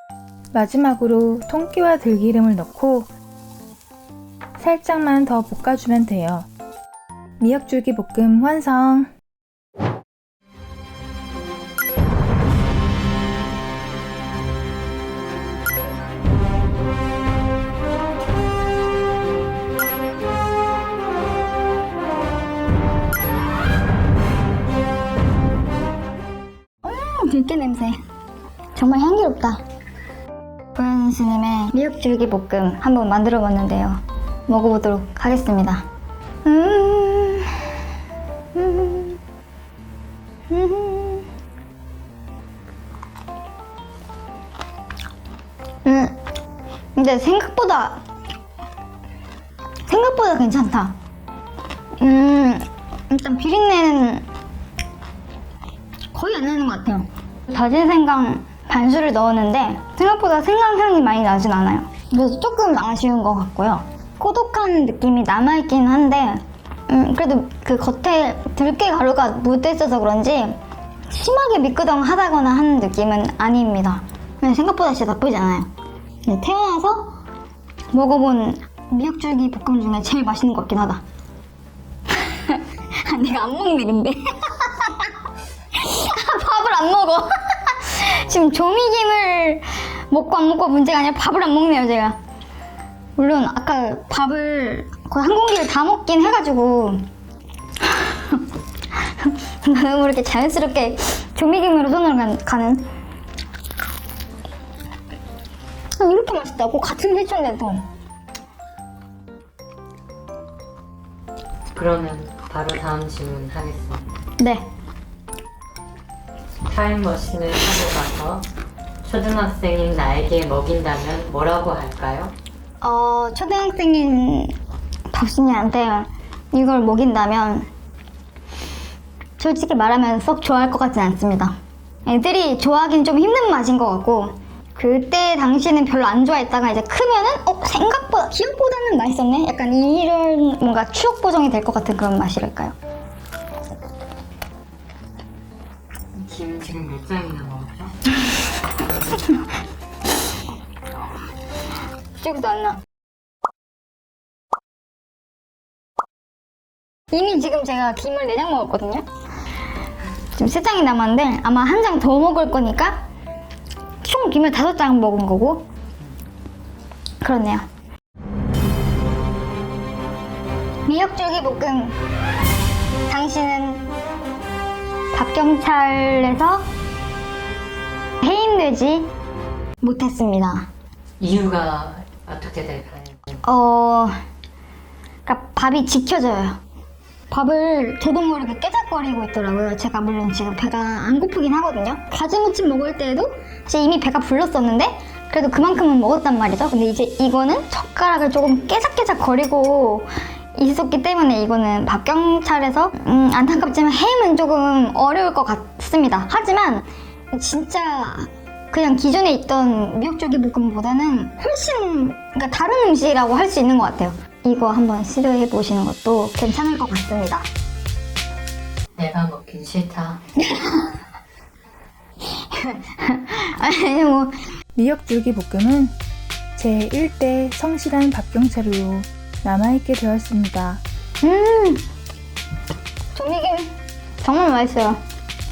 마지막으로 통깨와 들기름을 넣고 살짝만 더 볶아주면 돼요. 미역줄기 볶음 완성! 들깨 냄새. 정말 향기롭다. 보현 스님의 미역줄기 볶음 한번 만들어 봤는데요. 먹어보도록 하겠습니다. 음, 음, 음. 음, 근데 생각보다 생각보다 괜찮다. 음, 일단 비린내는 거의 안 나는 것 같아요. 다진 생강 반수를 넣었는데 생각보다 생강 향이 많이 나진 않아요. 그래서 조금 아쉬운 것 같고요. 고독한 느낌이 남아있긴 한데 음, 그래도 그 겉에 들깨 가루가 묻어 있어서 그런지 심하게 미끄덩하다거나 하는 느낌은 아닙니다. 근데 생각보다 진짜 나쁘지 않아요. 근데 태어나서 먹어본 미역줄기 볶음 중에 제일 맛있는 것 같긴 하다. 아, 내가 안 먹는 일인데. 밥을 안 먹어. 지금 조미김을 먹고 안 먹고 문제가 아니라 밥을 안 먹네요, 제가. 물론 아까 밥을 거의 한 공기를 다 먹긴 해가지고 너무 이렇게 자연스럽게 조미김으로 가- 가는 아, 이렇게 맛있다고 같은 해초인데도 그러면 바로 다음 질문 하겠습니다. 네. 타임머신을 타고 가서 초등학생인 나에게 먹인다면 뭐라고 할까요? 어, 초등학생인 박순이한테 이걸 먹인다면 솔직히 말하면 썩 좋아할 것 같진 않습니다. 애들이 좋아하긴 좀 힘든 맛인 것 같고 그때 당시에는 별로 안 좋아했다가 이제 크면은 어 생각보다 기억보다는 맛있었네. 약간 이런 뭔가 추억 보정이 될 것 같은 그런 맛이랄까요. 김 지금 몇 장이나 먹었죠? 기억도 안 나. 이미 지금 제가 김을 4장 먹었거든요. 지금 3장이 남았는데 아마 한 장 더 먹을 거니까 총 김을 5장 먹은 거고 그렇네요. 미역줄기 볶음 당신은 밥경찰에서 해임되지 못했습니다. 이유가 어떻게 될까요? 어, 그러니까 밥이 지켜져요. 밥을 저도 모르게 깨작거리고 있더라고요. 제가 물론 지금 배가 안 고프긴 하거든요. 가지무침 먹을 때에도 이제 이미 배가 불렀었는데 그래도 그만큼은 먹었단 말이죠. 근데 이제 이거는 젓가락을 조금 깨작깨작 거리고 있었기 때문에 이거는 밥 경찰에서 음, 안타깝지만 해임은 조금 어려울 것 같습니다. 하지만 진짜 그냥 기존에 있던 미역줄기 볶음보다는 훨씬 그러니까 다른 음식이라고 할 수 있는 것 같아요. 이거 한번 시도해 보시는 것도 괜찮을 것 같습니다. 내가 먹긴 싫다. 아니 뭐 미역줄기 볶음은 제 1대 성실한 밥경차로 남아있게 되었습니다. 음, 조미김 정말 맛있어요.